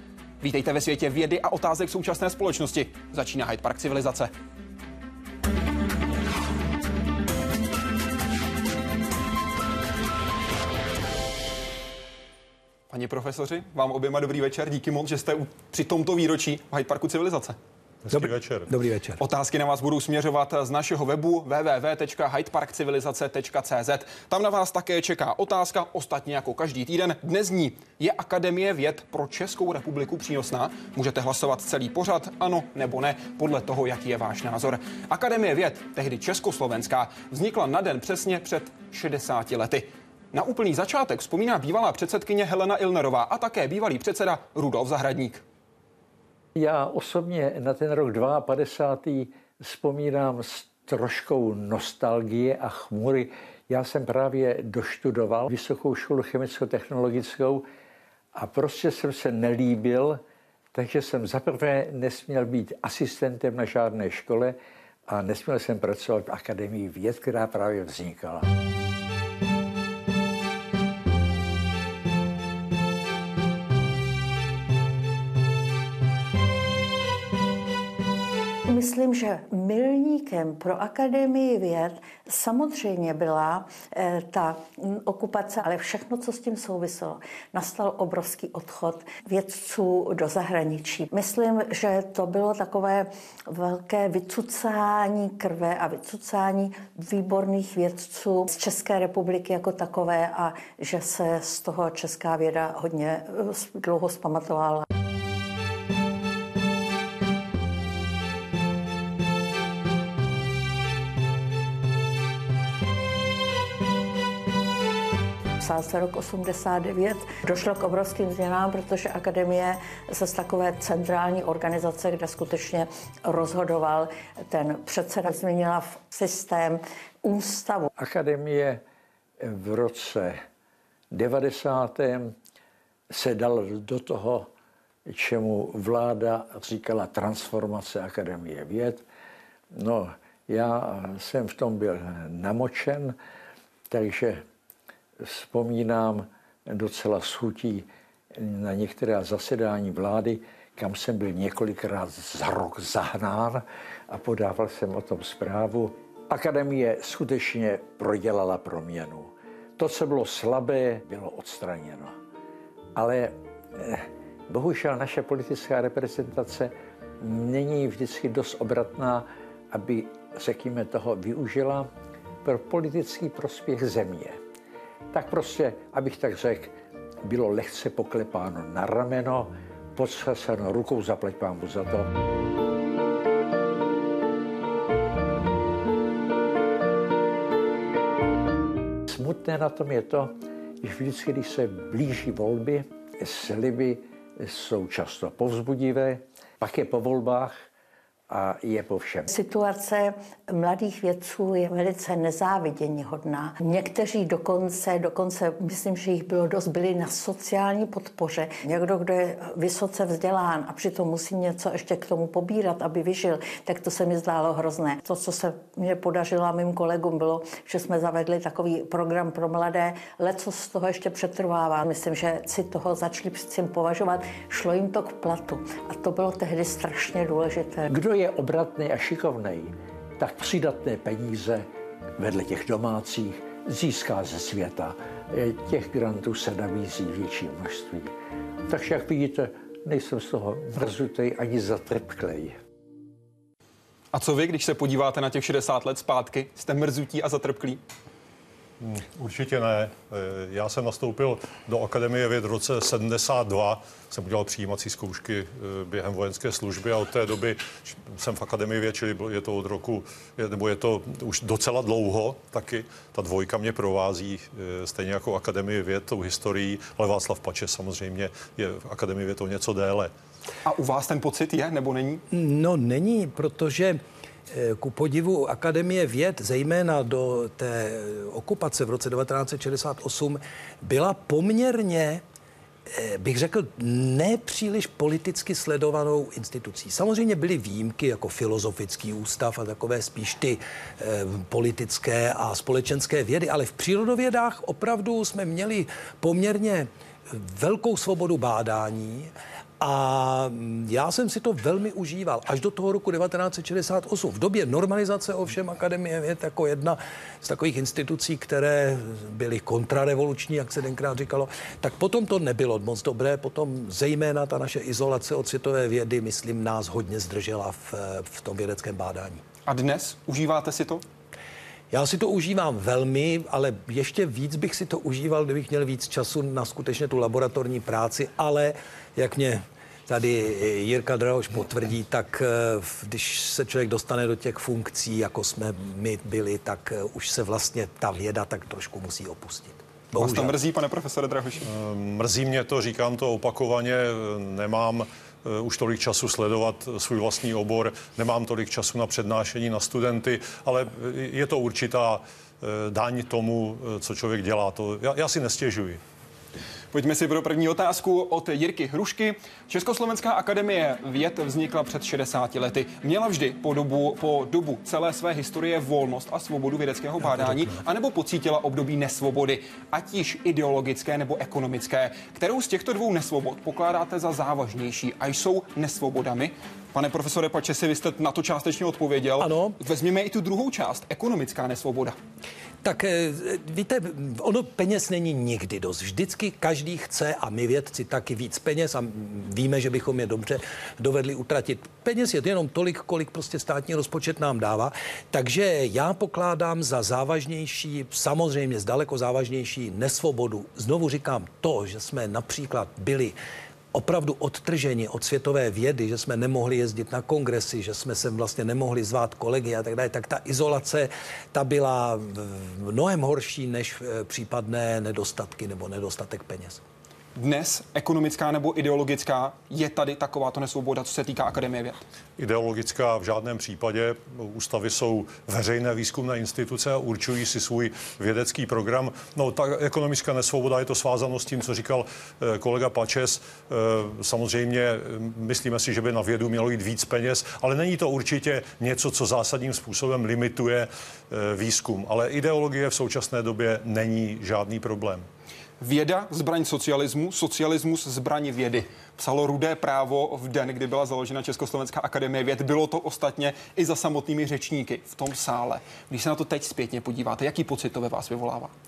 Vítejte ve světě vědy a otázek současné společnosti. Začíná Hyde Park civilizace. Pani profesoři, vám oběma dobrý večer. Díky moc, že jste při tomto výročí v Hyde Parku civilizace. Dobrý večer. Dobrý večer. Otázky na vás budou směřovat z našeho webu www.hydeparkcivilizace.cz. Tam na vás také čeká otázka, ostatně jako každý týden. Dnes ní je Akademie věd pro Českou republiku přínosná? Můžete hlasovat celý pořad, ano nebo ne, podle toho, jaký je váš názor. Akademie věd, tehdy Československá, vznikla na den přesně před 60 lety. Na úplný začátek vzpomíná bývalá předsedkyně Helena Ilnerová a také bývalý předseda Rudolf Zahradník. Já osobně na ten rok 52. vzpomínám s troškou nostalgie a chmury. Já jsem právě doštudoval Vysokou školu chemicko-technologickou a prostě jsem se nelíbil, takže jsem zaprvé nesměl být asistentem na žádné škole a nesměl jsem pracovat v Akademii věd, která právě vznikala. Myslím, že milníkem pro Akademii věd samozřejmě byla eh, ta okupace, ale všechno, co s tím souviselo. Nastal obrovský odchod vědců do zahraničí. Myslím, že to bylo takové velké vycucání krve a vycucání výborných vědců z České republiky jako takové a že se z toho česká věda hodně eh, dlouho zpamatovala. Psal se rok 89. Došlo k obrovským změnám, protože akademie se z takové centrální organizace, kde skutečně rozhodoval ten předseda, změnila v systém ústavu. Akademie v roce 90. se dal do toho, čemu vláda říkala transformace Akademie věd. No, já jsem v tom byl namočen, takže vzpomínám docela schutí na některá zasedání vlády, kam jsem byl několikrát za rok zahnán a podával jsem o tom zprávu. Akademie skutečně prodělala proměnu. To, co bylo slabé, bylo odstraněno. Ale eh, bohužel naše politická reprezentace není vždycky dost obratná, aby, řekněme, toho využila pro politický prospěch země tak prostě, abych tak řekl, bylo lehce poklepáno na rameno, podřeseno rukou, zaplať pámu za to. Smutné na tom je to, že vždycky, když se blíží volby, sliby jsou často povzbudivé, pak je po volbách a je po všem. Situace mladých vědců je velice nezávidění hodná. Někteří dokonce, dokonce myslím, že jich bylo dost, byli na sociální podpoře. Někdo, kdo je vysoce vzdělán a přitom musí něco ještě k tomu pobírat, aby vyžil, tak to se mi zdálo hrozné. To, co se mě podařilo a mým kolegům, bylo, že jsme zavedli takový program pro mladé. Leco z toho ještě přetrvává. Myslím, že si toho začali s tím považovat. Šlo jim to k platu. A to bylo tehdy strašně důležité. Kdo je obratný a šikovný, tak přidatné peníze vedle těch domácích získá ze světa. Těch grantů se nabízí větší množství. Takže jak vidíte, nejsem z toho mrzutej ani zatrpklej. A co vy, když se podíváte na těch 60 let zpátky, jste mrzutí a zatrpklí? Hmm, určitě ne. Eh, já jsem nastoupil do Akademie věd v roce 72. Jsem udělal přijímací zkoušky eh, během vojenské služby a od té doby jsem v Akademii věd, čili je to od roku, nebo je to už docela dlouho taky. Ta dvojka mě provází eh, stejně jako Akademie věd tou historií, ale Václav Pače samozřejmě je v Akademii věd o něco déle. A u vás ten pocit je nebo není? No není, protože ku podivu Akademie věd, zejména do té okupace v roce 1968, byla poměrně eh, bych řekl, nepříliš politicky sledovanou institucí. Samozřejmě byly výjimky jako filozofický ústav a takové spíš ty e, politické a společenské vědy, ale v přírodovědách opravdu jsme měli poměrně velkou svobodu bádání a já jsem si to velmi užíval až do toho roku 1968. V době normalizace ovšem Akademie věd jako jedna z takových institucí, které byly kontrarevoluční, jak se tenkrát říkalo, tak potom to nebylo moc dobré. Potom zejména ta naše izolace od světové vědy, myslím, nás hodně zdržela v, v tom vědeckém bádání. A dnes užíváte si to? Já si to užívám velmi, ale ještě víc bych si to užíval, kdybych měl víc času na skutečně tu laboratorní práci, ale jak mě tady Jirka Drahoš potvrdí, tak eh, když se člověk dostane do těch funkcí, jako jsme my byli, tak eh, už se vlastně ta věda tak trošku musí opustit. Bohužel. Vás to mrzí, pane profesore Drahoši? Eh, mrzí mě to, říkám to opakovaně, nemám už tolik času sledovat svůj vlastní obor, nemám tolik času na přednášení na studenty, ale je to určitá daň tomu, co člověk dělá. To, já, já si nestěžuji. Pojďme si pro první otázku od Jirky Hrušky. Československá akademie věd vznikla před 60 lety. Měla vždy po dobu, po dobu celé své historie volnost a svobodu vědeckého bádání, anebo pocítila období nesvobody, ať již ideologické nebo ekonomické. Kterou z těchto dvou nesvobod pokládáte za závažnější a jsou nesvobodami? Pane profesore Pačesi, vy jste na to částečně odpověděl. Ano. Vezměme i tu druhou část, ekonomická nesvoboda. Tak eh, víte, ono peněz není nikdy dost. Vždycky každý chce a my vědci taky víc peněz a víme, že bychom je dobře dovedli utratit. Peněz je jenom tolik, kolik prostě státní rozpočet nám dává. Takže já pokládám za závažnější, samozřejmě zdaleko závažnější nesvobodu. Znovu říkám to, že jsme například byli opravdu odtrženi od světové vědy, že jsme nemohli jezdit na kongresy, že jsme sem vlastně nemohli zvát kolegy a tak dále, tak ta izolace, ta byla mnohem horší než eh, případné nedostatky nebo nedostatek peněz dnes ekonomická nebo ideologická je tady takováto nesvoboda, co se týká Akademie věd? Ideologická v žádném případě. Ústavy jsou veřejné výzkumné instituce a určují si svůj vědecký program. No, ta ekonomická nesvoboda je to svázáno s tím, co říkal eh, kolega Pačes. Eh, samozřejmě eh, myslíme si, že by na vědu mělo jít víc peněz, ale není to určitě něco, co zásadním způsobem limituje výzkum. Ale ideologie v současné době není žádný problém. Věda zbraň socialismu, socialismus zbraň vědy. Psalo rudé právo v den, kdy byla založena Československá akademie věd. Bylo to ostatně i za samotnými řečníky v tom sále. Když se na to teď zpětně podíváte, jaký pocit to ve vás vyvolává?